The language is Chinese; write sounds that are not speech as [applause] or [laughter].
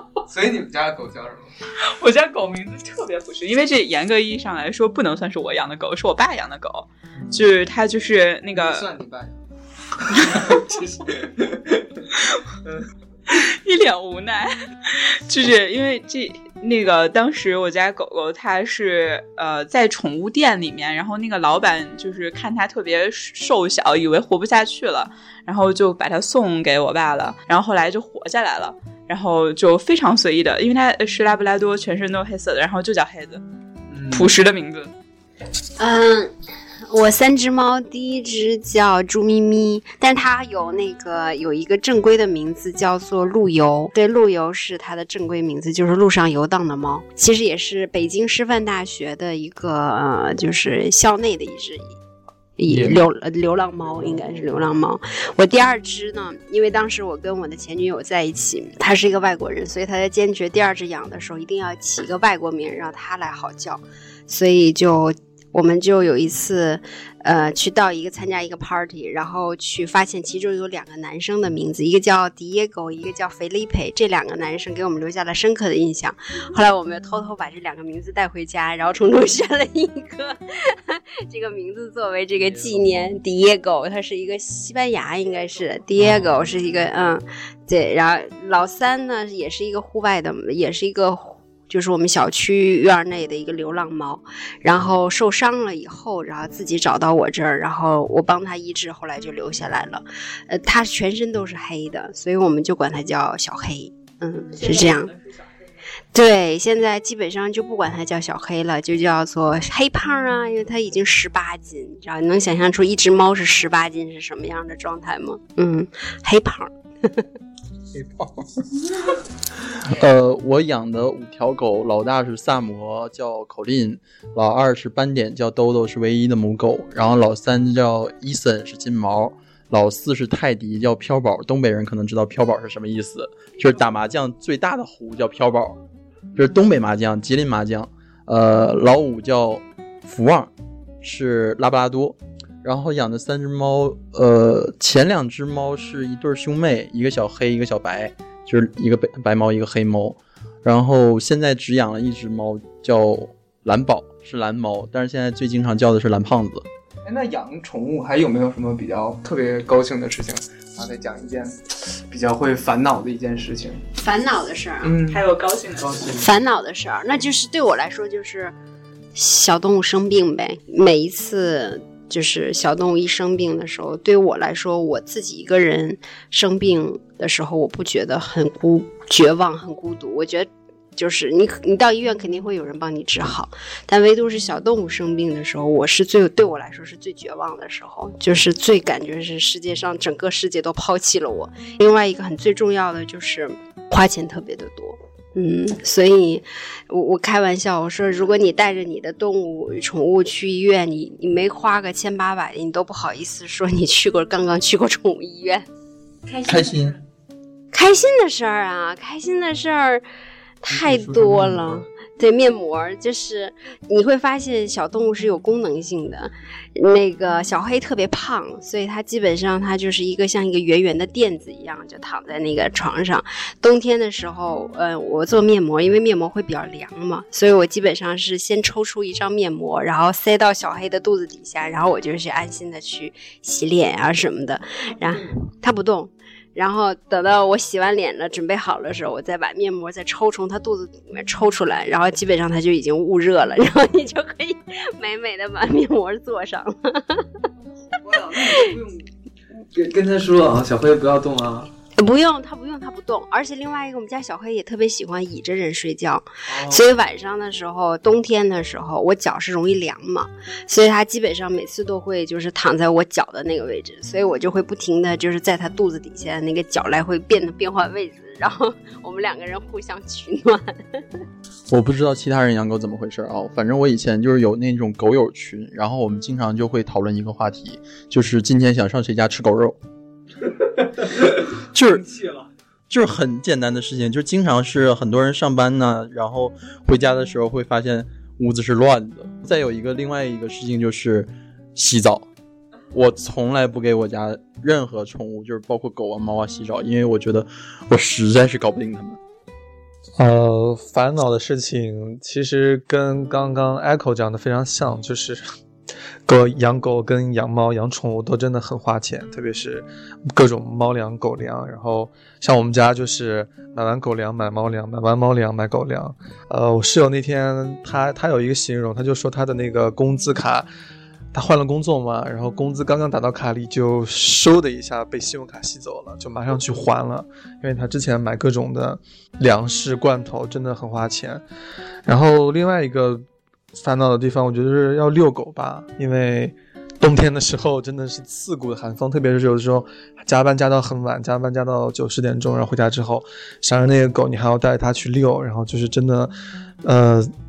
所以你们家的狗叫什么？[laughs] 我家狗名字特别朴实，因为这严格意义上来说不能算是我养的狗，是我爸养的狗，就是它就是那个算你爸养。其实，一脸无奈，就是因为这那个当时我家狗狗它是呃在宠物店里面，然后那个老板就是看它特别瘦小，以为活不下去了，然后就把它送给我爸了，然后后来就活下来了。然后就非常随意的，因为它是拉布拉多，全身都黑色的，然后就叫黑子，朴实的名字。嗯，我三只猫，第一只叫朱咪咪，但是它有那个有一个正规的名字叫做陆游，对，陆游是它的正规名字，就是路上游荡的猫。其实也是北京师范大学的一个呃，就是校内的一只。流流浪猫应该是流浪猫。我第二只呢，因为当时我跟我的前女友在一起，她是一个外国人，所以她在坚决第二只养的时候一定要起一个外国名，让他来好叫，所以就。我们就有一次，呃，去到一个参加一个 party，然后去发现其中有两个男生的名字，一个叫 Diego，一个叫 Felipe，这两个男生给我们留下了深刻的印象。后来我们又偷偷把这两个名字带回家，然后从中选了一个 [laughs] 这个名字作为这个纪念。Diego，他是一个西班牙，应该是 Diego 是一个嗯，对，然后老三呢也是一个户外的，也是一个。就是我们小区院内的一个流浪猫，然后受伤了以后，然后自己找到我这儿，然后我帮它医治，后来就留下来了。呃，它全身都是黑的，所以我们就管它叫小黑。嗯，是这样。对，现在基本上就不管它叫小黑了，就叫做黑胖啊，因为它已经十八斤，你知道？你能想象出一只猫是十八斤是什么样的状态吗？嗯，黑胖。[laughs] 黑豹。呃，我养的五条狗，老大是萨摩，叫口令；老二是斑点，叫兜兜，是唯一的母狗。然后老三叫伊森，是金毛；老四是泰迪，叫飘宝。东北人可能知道飘宝是什么意思，就是打麻将最大的胡叫飘宝，就是东北麻将，吉林麻将。呃，老五叫福旺，是拉布拉多。然后养的三只猫，呃，前两只猫是一对兄妹，一个小黑，一个小白，就是一个白白猫，一个黑猫。然后现在只养了一只猫，叫蓝宝，是蓝猫，但是现在最经常叫的是蓝胖子。哎，那养宠物还有没有什么比较特别高兴的事情？然后再讲一件比较会烦恼的一件事情。烦恼的事儿，嗯，还有高兴的，高兴烦恼的事儿，那就是对我来说就是。小动物生病呗。每一次就是小动物一生病的时候，对我来说，我自己一个人生病的时候，我不觉得很孤绝望、很孤独。我觉得就是你你到医院肯定会有人帮你治好，但唯独是小动物生病的时候，我是最对我来说是最绝望的时候，就是最感觉是世界上整个世界都抛弃了我。另外一个很最重要的就是花钱特别的多。嗯，所以，我我开玩笑，我说，如果你带着你的动物宠物去医院，你你没花个千八百的，你都不好意思说你去过刚刚去过宠物医院。开心，开心的事儿啊，开心的事儿太多了。对面膜，就是你会发现小动物是有功能性的。那个小黑特别胖，所以它基本上它就是一个像一个圆圆的垫子一样，就躺在那个床上。冬天的时候，呃，我做面膜，因为面膜会比较凉嘛，所以我基本上是先抽出一张面膜，然后塞到小黑的肚子底下，然后我就是安心的去洗脸啊什么的，然后它不动。然后等到我洗完脸了，准备好的时候，我再把面膜再抽从他肚子里面抽出来，然后基本上他就已经捂热了，[laughs] 然后你就可以美美的把面膜做上了。哇，那你不用跟跟他说啊，小黑不要动啊。不用，它不用，它不动。而且另外一个，我们家小黑也特别喜欢倚着人睡觉，所以晚上的时候，冬天的时候，我脚是容易凉嘛，所以它基本上每次都会就是躺在我脚的那个位置，所以我就会不停的就是在它肚子底下那个脚来回变的变换位置，然后我们两个人互相取暖。[laughs] 我不知道其他人养狗怎么回事啊，反正我以前就是有那种狗友群，然后我们经常就会讨论一个话题，就是今天想上谁家吃狗肉。[laughs] 就是就是很简单的事情，就经常是很多人上班呢，然后回家的时候会发现屋子是乱的。再有一个另外一个事情就是洗澡，我从来不给我家任何宠物，就是包括狗啊、猫啊洗澡，因为我觉得我实在是搞不定它们。呃，烦恼的事情其实跟刚刚 Echo 讲的非常像，就是。狗养狗跟养猫养宠物都真的很花钱，特别是各种猫粮、狗粮。然后像我们家就是买完狗粮买猫粮，买完猫粮买狗粮。呃，我室友那天他他有一个形容，他就说他的那个工资卡，他换了工作嘛，然后工资刚刚打到卡里就嗖的一下被信用卡吸走了，就马上去还了，因为他之前买各种的粮食罐头真的很花钱。然后另外一个。烦恼的地方，我觉得是要遛狗吧，因为冬天的时候真的是刺骨的寒风，特别是有的时候加班加到很晚，加班加到九十点钟，然后回家之后，想着那个狗，你还要带它去遛，然后就是真的，呃，